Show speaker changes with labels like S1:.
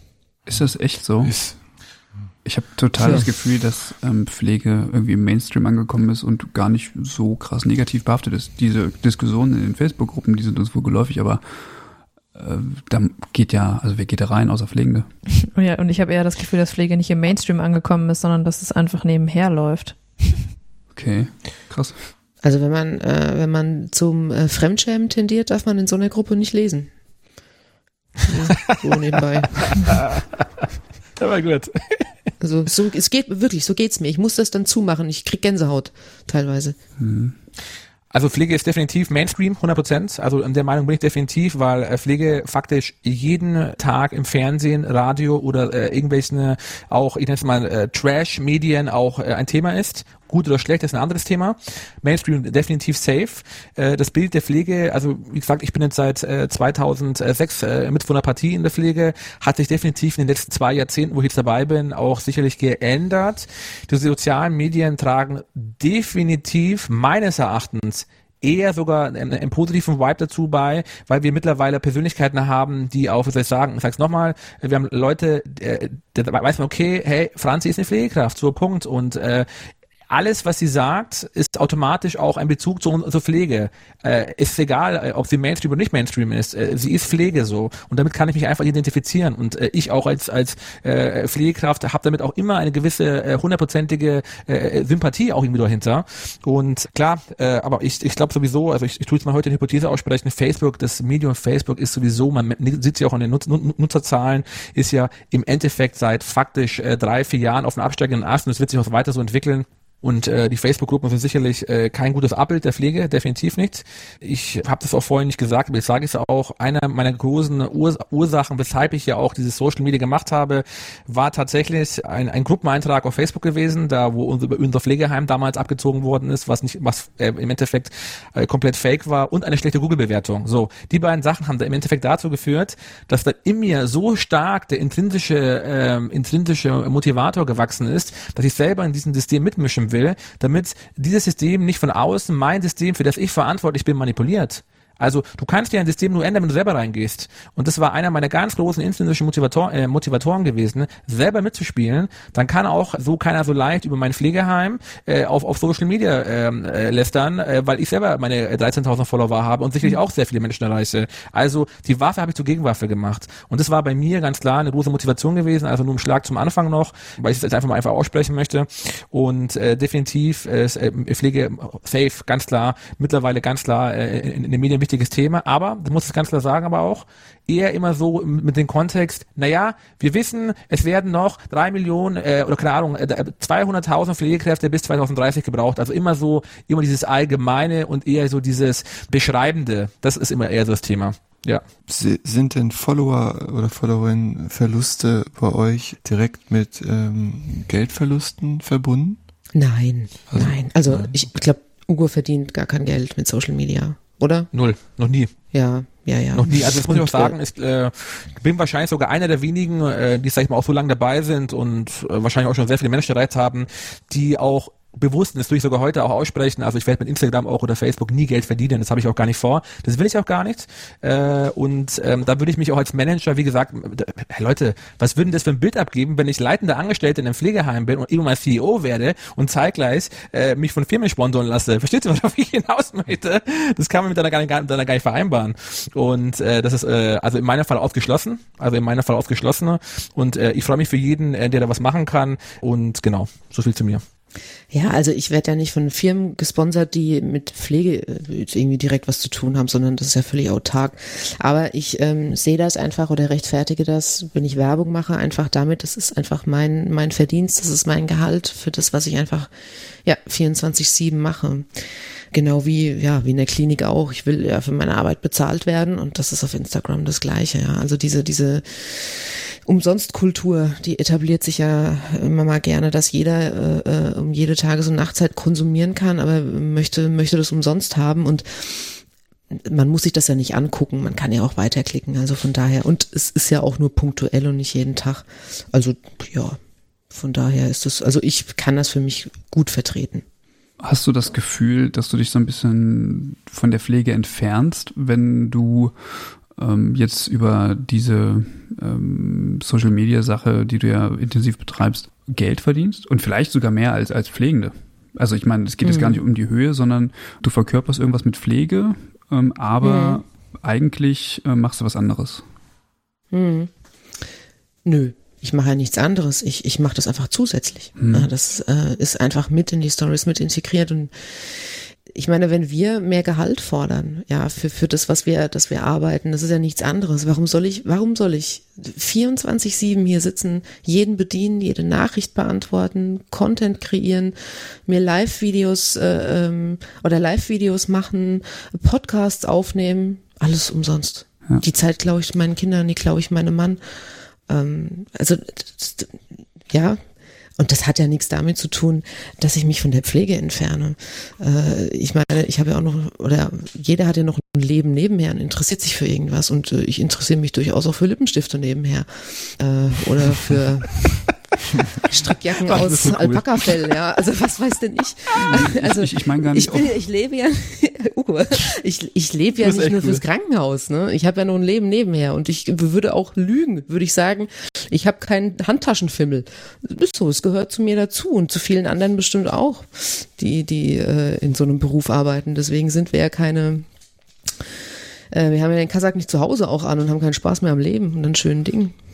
S1: Ist das echt so? Ist ich habe total das Gefühl, dass ähm, Pflege irgendwie im Mainstream angekommen ist und gar nicht so krass negativ behaftet ist. Diese Diskussionen in den Facebook-Gruppen, die sind uns wohl geläufig, aber äh, da geht ja, also wer geht da rein, außer Pflegende?
S2: Ja, und ich habe eher das Gefühl, dass Pflege nicht im Mainstream angekommen ist, sondern dass es einfach nebenher läuft.
S1: Okay, krass.
S3: Also wenn man, äh, wenn man zum äh, Fremdschämen tendiert, darf man in so einer Gruppe nicht lesen. Ja, so nebenbei.
S4: War gut.
S3: Also so, es geht wirklich, so geht's mir. Ich muss das dann zumachen. Ich krieg Gänsehaut teilweise. Mhm.
S4: Also Pflege ist definitiv Mainstream, 100 Prozent. Also in der Meinung bin ich definitiv, weil äh, Pflege faktisch jeden Tag im Fernsehen, Radio oder äh, irgendwelchen auch, ich nenne es mal äh, Trash-Medien auch äh, ein Thema ist Gut oder schlecht ist ein anderes Thema. Mainstream definitiv safe. Äh, das Bild der Pflege, also wie gesagt, ich bin jetzt seit äh, 2006 äh, mit von der Partie in der Pflege, hat sich definitiv in den letzten zwei Jahrzehnten, wo ich jetzt dabei bin, auch sicherlich geändert. Die sozialen Medien tragen definitiv meines Erachtens eher sogar einen, einen positiven Vibe dazu bei, weil wir mittlerweile Persönlichkeiten haben, die auch, wie soll ich sagen, ich sag's nochmal, wir haben Leute, äh, da weiß man, okay, hey, Franzi ist eine Pflegekraft, so Punkt. Und äh, alles, was sie sagt, ist automatisch auch ein Bezug zu, zur Pflege. Äh, ist egal, äh, ob sie Mainstream oder nicht Mainstream ist. Äh, sie ist Pflege so. Und damit kann ich mich einfach identifizieren. Und äh, ich auch als, als äh, Pflegekraft habe damit auch immer eine gewisse äh, hundertprozentige äh, Sympathie auch irgendwie dahinter. Und klar, äh, aber ich, ich glaube sowieso, also ich, ich tue jetzt mal heute eine Hypothese aussprechen, Facebook, das Medium Facebook ist sowieso, man sieht ja auch an den Nutz, Nutzerzahlen, ist ja im Endeffekt seit faktisch äh, drei, vier Jahren auf einem absteigenden Ast und es wird sich auch weiter so entwickeln. Und äh, die Facebook-Gruppen sind sicherlich äh, kein gutes Abbild der Pflege, definitiv nicht. Ich habe das auch vorhin nicht gesagt, aber ich sage es auch, einer meiner großen Urs Ursachen, weshalb ich ja auch dieses Social Media gemacht habe, war tatsächlich ein, ein Gruppeneintrag auf Facebook gewesen, da wo unser, unser Pflegeheim damals abgezogen worden ist, was nicht, was äh, im Endeffekt äh, komplett fake war und eine schlechte Google-Bewertung. So, die beiden Sachen haben da im Endeffekt dazu geführt, dass da in mir so stark der intrinsische, äh, intrinsische Motivator gewachsen ist, dass ich selber in diesem System mitmischen will will, damit dieses System nicht von außen mein System, für das ich verantwortlich bin, manipuliert. Also du kannst ja ein System nur ändern, wenn du selber reingehst. Und das war einer meiner ganz großen intrinsischen Motivator, äh, Motivatoren gewesen, selber mitzuspielen. Dann kann auch so keiner so leicht über mein Pflegeheim äh, auf, auf Social Media ähm, äh, lästern, äh, weil ich selber meine 13.000 Follower habe und sicherlich auch sehr viele Menschen erreiche. Also die Waffe habe ich zur Gegenwaffe gemacht. Und das war bei mir ganz klar eine große Motivation gewesen, also nur ein Schlag zum Anfang noch, weil ich es jetzt einfach mal einfach aussprechen möchte. Und äh, definitiv äh, Pflege safe, ganz klar, mittlerweile ganz klar äh, in, in den Medien wichtiges Thema, aber, du musst es ganz klar sagen, aber auch, eher immer so mit dem Kontext, naja, wir wissen, es werden noch drei Millionen äh, oder keine Ahnung, äh, 200.000 Pflegekräfte bis 2030 gebraucht. Also immer so, immer dieses Allgemeine und eher so dieses Beschreibende. Das ist immer eher so das Thema. Ja.
S5: Sind denn Follower oder Followerinnen Verluste bei euch direkt mit ähm, Geldverlusten verbunden?
S3: Nein, also, nein. Also nein. ich glaube, Ugo verdient gar kein Geld mit Social Media oder?
S4: Null, noch nie.
S3: Ja, ja, ja.
S4: Noch nie. Also das muss ich auch sagen, ich äh, bin wahrscheinlich sogar einer der wenigen, äh, die, sag ich mal, auch so lange dabei sind und äh, wahrscheinlich auch schon sehr viele Menschen erreicht haben, die auch bewusst, und das tue ich sogar heute auch aussprechen, also ich werde mit Instagram auch oder Facebook nie Geld verdienen, das habe ich auch gar nicht vor, das will ich auch gar nicht. Äh, und ähm, da würde ich mich auch als Manager, wie gesagt, hey Leute, was würden das für ein Bild abgeben, wenn ich leitender Angestellte in einem Pflegeheim bin und irgendwann CEO werde und zeitgleich äh, mich von Firmen sponsoren lasse, versteht ihr, worauf ich hinaus möchte? Das kann man mit einer gar nicht, mit einer gar nicht vereinbaren. Und äh, das ist äh, also in meinem Fall ausgeschlossen, also in meinem Fall ausgeschlossen. Und äh, ich freue mich für jeden, äh, der da was machen kann. Und genau, so viel zu mir.
S3: Ja, also ich werde ja nicht von Firmen gesponsert, die mit Pflege äh, irgendwie direkt was zu tun haben, sondern das ist ja völlig autark. Aber ich ähm, sehe das einfach oder rechtfertige das, wenn ich Werbung mache, einfach damit, das ist einfach mein, mein Verdienst, das ist mein Gehalt für das, was ich einfach ja 24-7 mache. Genau wie, ja, wie in der Klinik auch. Ich will ja für meine Arbeit bezahlt werden und das ist auf Instagram das Gleiche, ja. Also diese, diese Umsonstkultur, die etabliert sich ja immer mal gerne, dass jeder äh, äh, um jede Tages- und Nachtzeit konsumieren kann, aber möchte, möchte das umsonst haben und man muss sich das ja nicht angucken, man kann ja auch weiterklicken, also von daher, und es ist ja auch nur punktuell und nicht jeden Tag. Also ja, von daher ist es, also ich kann das für mich gut vertreten.
S1: Hast du das Gefühl, dass du dich so ein bisschen von der Pflege entfernst, wenn du ähm, jetzt über diese ähm, Social Media Sache, die du ja intensiv betreibst, Geld verdienst und vielleicht sogar mehr als als Pflegende. Also ich meine, es geht mhm. jetzt gar mhm. nicht um die Höhe, sondern du verkörperst irgendwas mit Pflege, ähm, aber mhm. eigentlich äh, machst du was anderes.
S3: Mhm. Nö, ich mache ja nichts anderes. Ich, ich mache das einfach zusätzlich. Mhm. Ja, das äh, ist einfach mit in die Stories mit integriert und ich meine, wenn wir mehr Gehalt fordern, ja, für, für das, was wir, dass wir arbeiten, das ist ja nichts anderes. Warum soll ich, warum soll ich 24-7 hier sitzen, jeden bedienen, jede Nachricht beantworten, Content kreieren, mir Live-Videos äh, ähm, oder Live-Videos machen, Podcasts aufnehmen, alles umsonst. Ja. Die Zeit klaue ich meinen Kindern, die klaue ich meinem Mann. Ähm, also ja, Und das hat ja nichts damit zu tun, dass ich mich von der Pflege entferne. Äh, ich meine, ich habe ja auch noch, oder jeder hat ja noch ein Leben nebenher und interessiert sich für irgendwas. Und äh, ich interessiere mich durchaus auch für Lippenstifte nebenher. Äh, oder für Strickjacken
S1: Ach,
S3: aus
S1: cool.
S3: Alpakafell, ja. Also was weiß denn ich? Also
S1: Ich- ich meine gar nicht
S3: Ich, bin, ich lebe ja, Uwe, ich, ich lebe ja nicht nur
S4: cool.
S3: fürs Krankenhaus, ne? Ich habe ja noch ein Leben nebenher und ich würde auch lügen, würde ich sagen, ich habe keinen Handtaschenfimmel. Ist so, es gehört zu mir dazu und zu vielen anderen bestimmt auch, die, die äh, in so einem Beruf arbeiten. Deswegen sind wir ja keine, äh, wir haben ja den Kasach nicht zu Hause auch an und haben keinen Spaß mehr am Leben und an schönen Dingen.